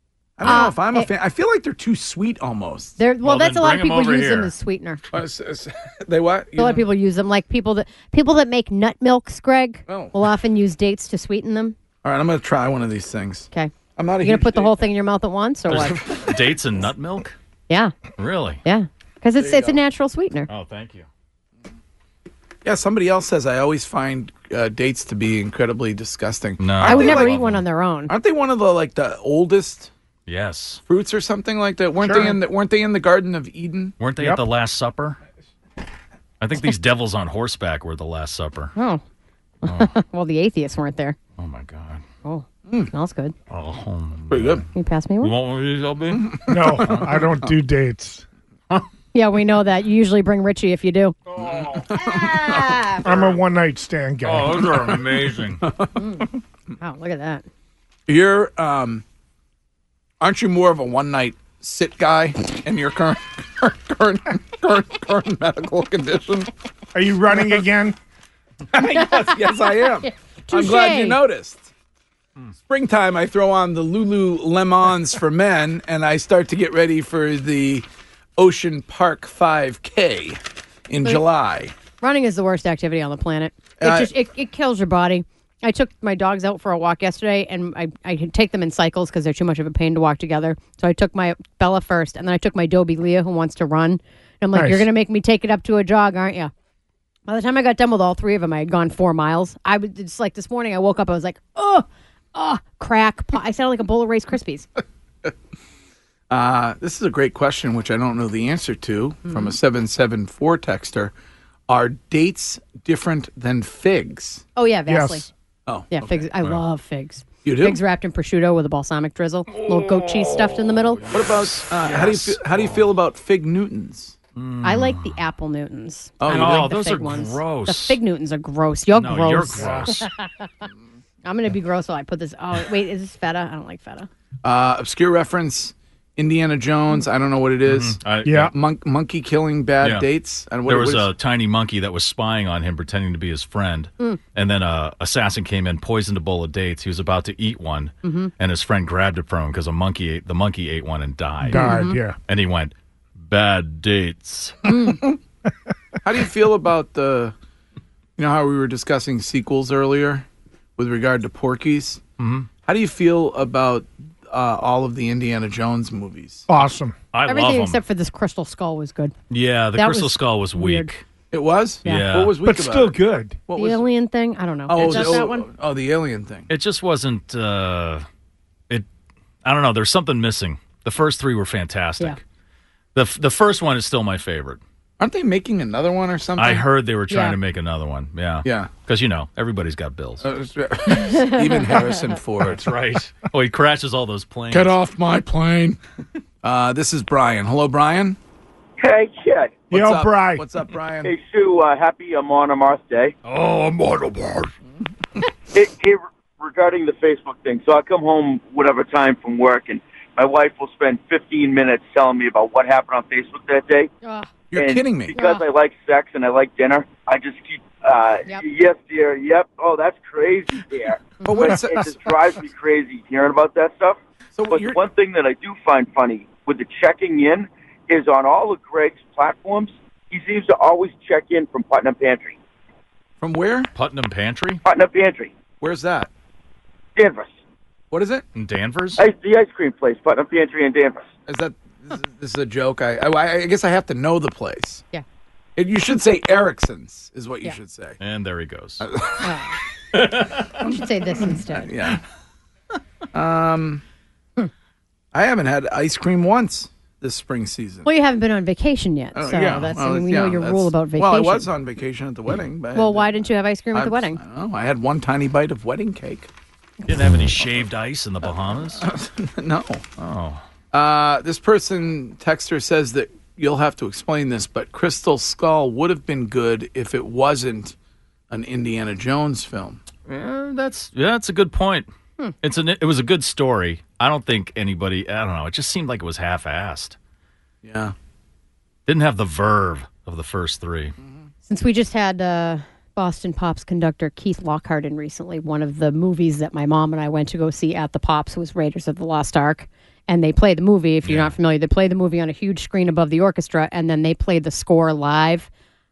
I don't Uh, know if I'm a it- fan. I feel like they're too sweet almost. They're, well, that's a lot of people use them as sweetener. Uh, s- s- they what? A lot of people use them, like people that people that make nut milks. Greg Oh. will often use dates to sweeten them. All right, I'm going to try one of these things. Okay, I'm not a you gonna huge put the whole thing in your mouth at once or what? There's dates and nut milk? yeah, Really? yeah, because it's There you it's a go. natural sweetener. Oh, thank you. Yeah, somebody else says I always find uh, dates to be incredibly disgusting. No, I would never eat one on their own. Aren't they one of the like the oldest Yes. fruits or something like that? Weren't Sure. they in the, Weren't they in the Garden of Eden? Weren't they at the Last Supper? I think these devils on horseback were the Last Supper. Oh, well, the atheists weren't there. Oh my God. Oh, smells good. Oh, pretty good. Can you pass me You one? Mm. want one of these, LB? No, I don't do dates. Yeah, we know that. You usually bring Richie if you do. I'm a one night stand guy. Oh, those are amazing. Oh, Wow, Oh, look at that. You're um, aren't you more of a one night sit guy in your current current current, current medical condition? Are you running again? Mm-hmm. yes, yes, I am. I'm glad you Touché. noticed. Springtime, I throw on the Lululemons for men, and I start to get ready for the Ocean Park 5K in Right. July. Running is the worst activity on the planet. It Uh, just it, it kills your body. I took my dogs out for a walk yesterday, and I, I could take them in cycles because they're too much of a pain to walk together. So I took my Bella first, and then I took my Dobie Leah, who wants to run. And I'm like, Nice. "You're gonna make me take it up to a jog, aren't you?" By the time I got done with all three of them, I had gone four miles. I was just like this morning. I woke up. I was like, "Oh, oh, crack!" pa-" I sounded like a bowl of Rice Krispies. Uh, this is a great question, which I don't know the answer to, from a Mhm. 774 texter. Are dates different than figs? Oh yeah, vastly. Oh, Yeah, figs. I Wow. love figs. You do? Figs wrapped in prosciutto with a balsamic drizzle, little goat cheese stuffed in the middle. What about uh, how do you feel, how do you feel about fig Newtons? I like the apple Newtons. Hmm. Oh, I you don't do? like the Those fig are ones. The gross. fig Newtons are gross. You're No, you're gross. gross. I'm gonna be gross while I put this. Oh wait, is this feta? I don't like feta. Uh, obscure reference, Indiana Jones. I don't know what it is. Mhm. I- Yeah. Monk, monkey killing bad Yeah. dates. And what, there was what is- a tiny monkey that was spying on him, pretending to be his friend. Mm. And then a assassin came in, poisoned a bowl of dates. He was about to eat one, Mm-hmm. Mhm. and his friend grabbed it from him because a monkey ate the monkey ate one and died. Died, Mhm. yeah. And he went, "Bad dates." How do you feel about the? You know how we were discussing sequels earlier, with regard to Porky's. Mhm. How do you feel about uh, all of the Indiana Jones movies? Awesome. I Everything love 'em. except for this crystal skull was good. Yeah, the That Crystal was Skull was weak. weird. It was. Yeah. Yeah. What was weak But about still it? good. What the was? alien thing. I don't know. Oh, is that, the, that one? oh, the alien thing. It just wasn't. Uh, it. I don't know. There's something missing. The first three were fantastic. Yeah. The f- the first one is still my favorite. Aren't they making another one or something? I heard they were trying Yeah. to make another one. Yeah. Yeah. Because you know everybody's got bills. Uh, even Harrison Ford. That's right. Oh, he crashes all those planes. Get off my plane. Uh, this is Brian. Hello, Brian. Hey, kid. What's Yo, up? Bri. What's up, Brian? Hey, Sue. Uh, happy uh, Monomarth Day. Oh, Monomarth. hey, hey, regarding the Facebook thing, so I come home whatever time from work, and my wife will spend 15 minutes telling me about what happened on Facebook that day. You're And kidding me. Because I like sex and I like dinner, I just keep, uh, yes, dear, yep, oh, that's crazy, dear. But what is- it just drives me crazy hearing about that stuff. but the one thing that I do find funny with the checking in is on all of Greg's platforms, he seems to always check in from Putnam Pantry. From where? Putnam Pantry. Putnam Pantry. Where's that? Danvers. What is it? In Danvers. Ice, the ice cream place, Putnam Pantry in Danvers. Is that this is, this is a joke? I, I I guess I have to know the place. Yeah. It, you should say Erickson's is what you should say. And there he goes. You should say this instead. Yeah. Um, I haven't had ice cream once this spring season. Well, you haven't been on vacation yet, Oh, so yeah. that's Well, I mean, we yeah, know your that's- rule about vacation. Well, I was on vacation at the wedding, but Well, why didn't you have ice cream at I- the wedding? I don't know. I had one tiny bite of wedding cake. Didn't have any shaved ice in the Bahamas? no. Oh. Uh, this person texter says that you'll have to explain this, but Crystal Skull would have been good if it wasn't an Indiana Jones film. Yeah, that's yeah, that's a good point. Hmm. It's an it was a good story. I don't think anybody. I don't know. It just seemed like it was half-assed. Yeah, didn't have the verve of the first three. Hmm. Since we just had uh, Boston Pops conductor Keith Lockhart in recently, one of the movies that my mom and I went to go see at the Pops was Raiders of the Lost Ark. And they play the movie. If you're not familiar, they play the movie on a huge screen above the orchestra, and then they play the score live.